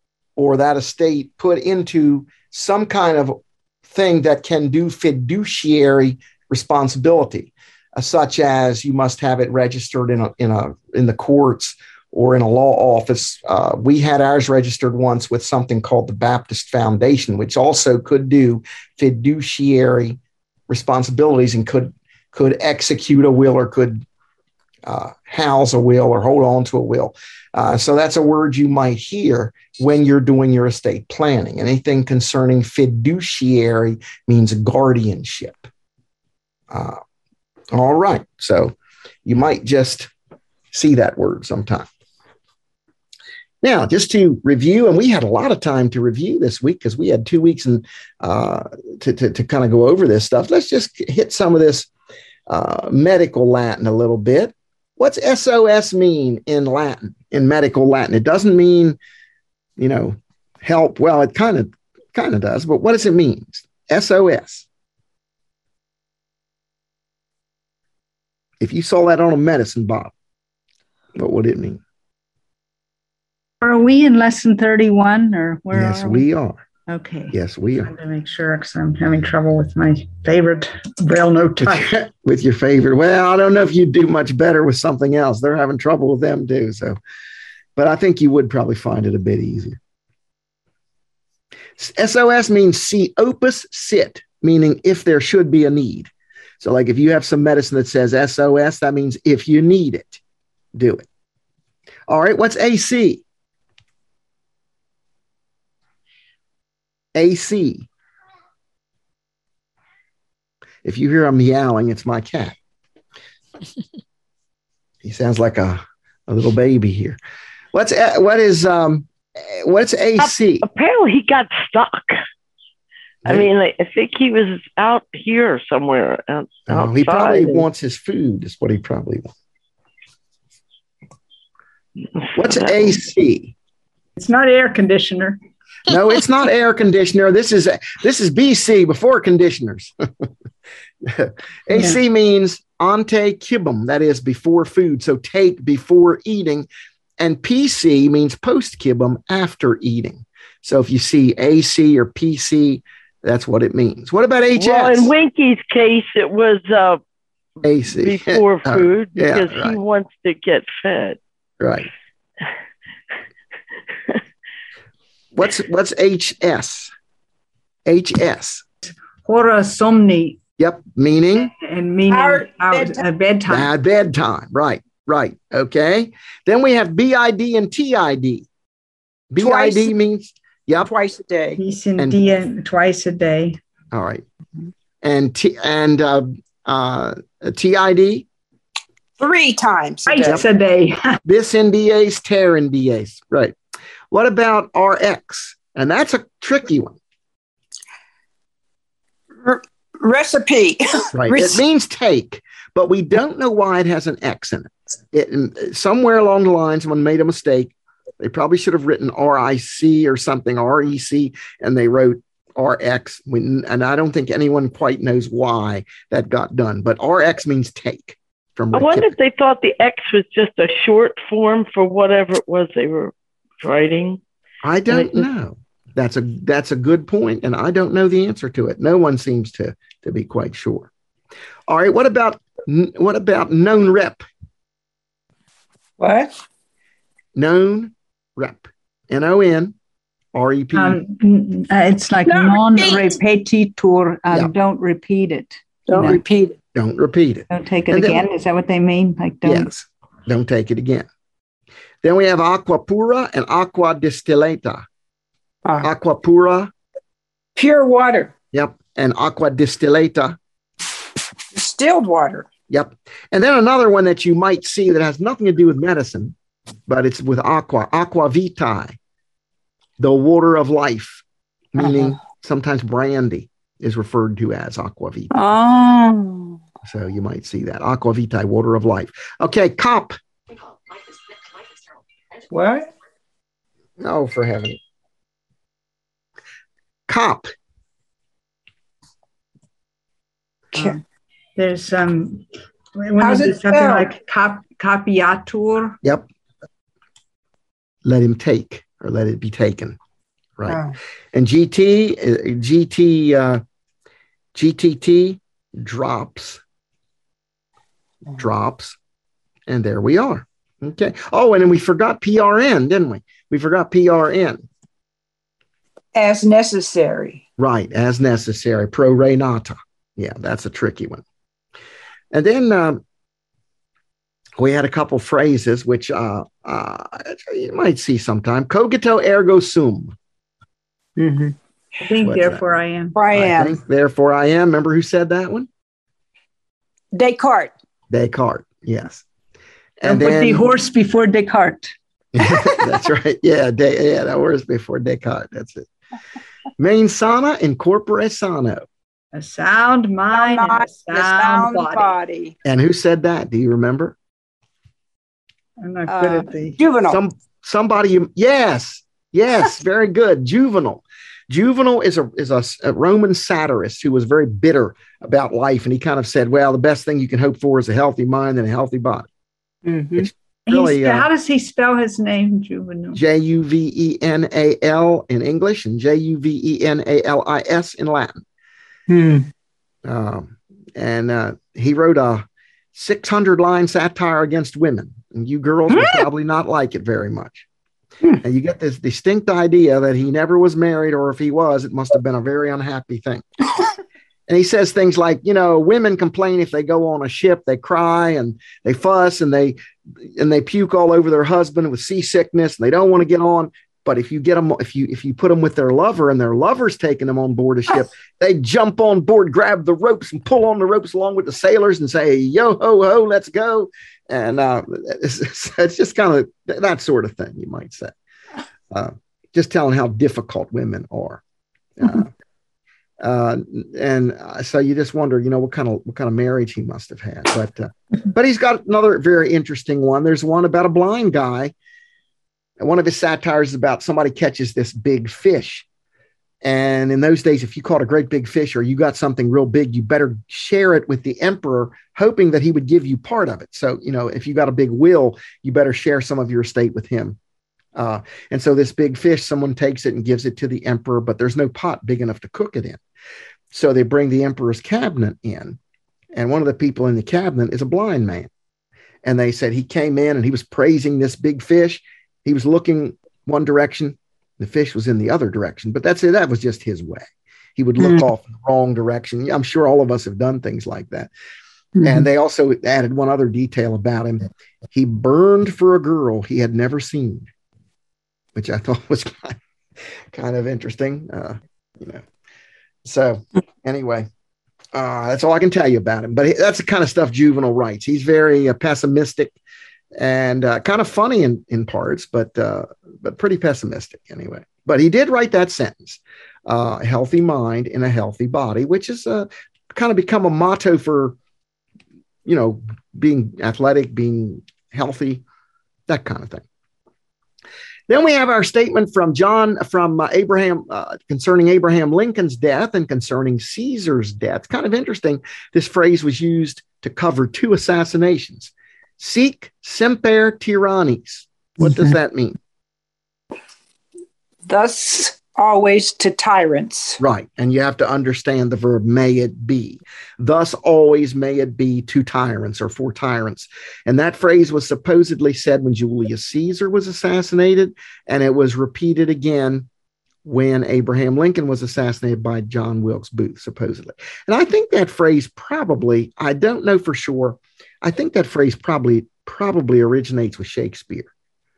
or that estate put into some kind of thing that can do fiduciary responsibility, uh, such as you must have it registered in a, in a in the courts or in a law office. Uh, we had ours registered once with something called the Baptist Foundation, which also could do fiduciary responsibilities and could could execute a will or could uh, house a will or hold on to a will. Uh, so that's a word you might hear when you're doing your estate planning. Anything concerning fiduciary means guardianship. Uh, all right. So you might just see that word sometime. Now, just to review, and we had a lot of time to review this week because we had two weeks and uh, to, to, to kind of go over this stuff. Let's just hit some of this uh, medical Latin a little bit. What's SOS mean in Latin, in medical Latin? It doesn't mean, you know, help. Well, it kind of kind of does, but what does it mean? SOS. If you saw that on a medicine bottle, what would it mean? Are we in lesson 31 or where yes, are we? we? are. Okay. Yes, we are. to make sure because I'm having trouble with my favorite braille note type. with your favorite. Well, I don't know if you'd do much better with something else. They're having trouble with them too. So, but I think you would probably find it a bit easier. SOS means si opus sit, meaning if there should be a need. So, like if you have some medicine that says SOS, that means if you need it, do it. All right, what's AC? AC. If you hear him meowing, it's my cat. he sounds like a, a little baby here. What's what is um what's AC? Apparently, he got stuck. I mean, I I think he was out here somewhere. Out, Oh, he probably and- wants his food. Is what he probably wants. What's AC? It's not air conditioner. No, it's not air conditioner. This is this is BC before conditioners. AC means ante cibum, that is before food. So take before eating, and PC means post cibum after eating. So if you see AC or PC, that's what it means. What about HS? Well, in Winky's case, it was uh, AC before Uh, food yeah, because right. he wants to get fed. right. What's what's HS? HS. Hora somni Yep, meaning and meaning Our out bedtime. uh, bedtime. bad bedtime. Right, right. Okay. Then we have BID and TID. BID Twice. means, yep. twice a day. Peace and And- dia twice a day. All right. And T and uh, uh, TID, Three times a day. Twice a day. bis NDAs, tear NDAs. Right. What about RX? And that's a tricky one. R- recipe. Right. Rec- it means take, but we don't know why it has an X in it. it. Mm, somewhere along the line, someone made a mistake. They probably should have written RIC or something, REC, and they wrote RX. When, and I don't think anyone quite knows why that got done. But RX means take from I wonder if they thought the X was just a short form for whatever it was they were writing. I don't Right. know. That's a that's a good point, and I don't know the answer to it. No one seems to to be quite sure. All right, what about what about known rep? What? Known rep. N O N R E P. Um, uh, it's like non repetitor. Uh, Yeah. Don't repeat it. Don't Yeah. repeat it. Don't repeat it. Don't take it And then- again. Is that what they mean? Like don't. Yes. Don't take it again. Then we have aqua pura and aqua distillata. Uh, Aqua pura, pure water, yep, and aqua distillata, distilled water. yep. And then another one that you might see that has nothing to do with medicine, but it's with aqua, aqua vitae, the water of life, meaning sometimes brandy is referred to as aqua vitae. Oh. So you might see that. Aqua vitae, water of life. Okay, cop. What? No, for heaven. Cop. Um, there's um, when How's it it something spelled? like cop, copiatur? Yep. Let him take or let it be taken. Right. Oh. And GT, uh, GT, uh, GTT drops, drops, and there we are. Okay. Oh, and then we forgot PRN, didn't we? We forgot PRN. As necessary. Right, as necessary. Pro re nata. Yeah, that's a tricky one. And then um, we had a couple phrases which uh, uh, you might see sometime. Cogito ergo sum. Mm-hmm. I think What's that? therefore I am. I am. think, therefore, I am. Remember who said that one? Descartes. Descartes. Yes. And put the horse before Descartes. that's right. Yeah, De, yeah, that horse before Descartes. That's it. Mens sana in corpore sano. A sound mind and a Mind, sound, the sound body. body. And who said that? Do you remember? I'm not good Uh, at the. Juvenile. Some somebody. you- Yes, yes, very good. Juvenal. Juvenal is a is a, a Roman satirist who was very bitter about life, and he kind of said, "Well, the best thing you can hope for is a healthy mind and a healthy body." Mhm. Really, uh, how does he spell his name, Juvenile? J U V E N A L in English and J U V E N A L I S in Latin. Hmm. Um, and uh, he wrote a 600 line satire against women. And you girls would probably not like it very much. Hmm. And you get this distinct idea that he never was married, or if he was, it must have been a very unhappy thing. and he says things like, you know, women complain if they go on a ship, they cry and they fuss and they and they puke all over their husband with seasickness and they don't want to get on. But if you get them, if you if you put them with their lover and their lover's taking them on board a ship, they jump on board, grab the ropes, and pull on the ropes along with the sailors and say, "Yo ho ho, let's go!" And uh, it's, it's, just kind of that sort of thing, you might say. Uh, just telling how difficult women are. Uh, uh, and uh, so you just wonder, you know, what kind of what kind of marriage he must have had. But uh, but he's got another very interesting one. There's one about a blind guy. And one of his satires is about somebody catches this big fish. And in those days, if you caught a great big fish or you got something real big, you better share it with the emperor, hoping that he would give you part of it. So, you know, if you got a big will, you better share some of your estate with him. Uh, and so this big fish, someone takes it and gives it to the emperor, but there's no pot big enough to cook it in. So they bring the emperor's cabinet in, and one of the people in the cabinet is a blind man. And they said he came in and he was praising this big fish. He was looking one direction, the fish was in the other direction, but that's it. That was just his way. He would look Hmm. off in the wrong direction. I'm sure all of us have done things like that. Mhm. And they also added one other detail about him. He burned for a girl he had never seen, which I thought was kind kind of interesting. Uh, you know, so anyway, uh, that's all I can tell you about him. But he- that's the kind of stuff Juvenal writes. He's very uh, pessimistic and uh, kind of funny in, in parts, but uh, but pretty pessimistic anyway. But he did write that sentence: uh, "A healthy mind in a healthy body," which is uh, kind of become a motto for you know being athletic, being healthy, that kind of thing. Then we have our statement from John, from uh, Abraham, uh, concerning Abraham Lincoln's death and concerning Caesar's death. Kind of interesting. This phrase was used to cover two assassinations. Sic semper tyrannis. What does that mean? Thus, always to tyrants. Right. And you have to understand the verb may it be. Thus, always may it be to tyrants or for tyrants. And that phrase was supposedly said when Julius Caesar was assassinated, and it was repeated again when Abraham Lincoln was assassinated by John Wilkes Booth, supposedly. And I think that phrase probably, I don't know for sure, I think that phrase probably probably originates with Shakespeare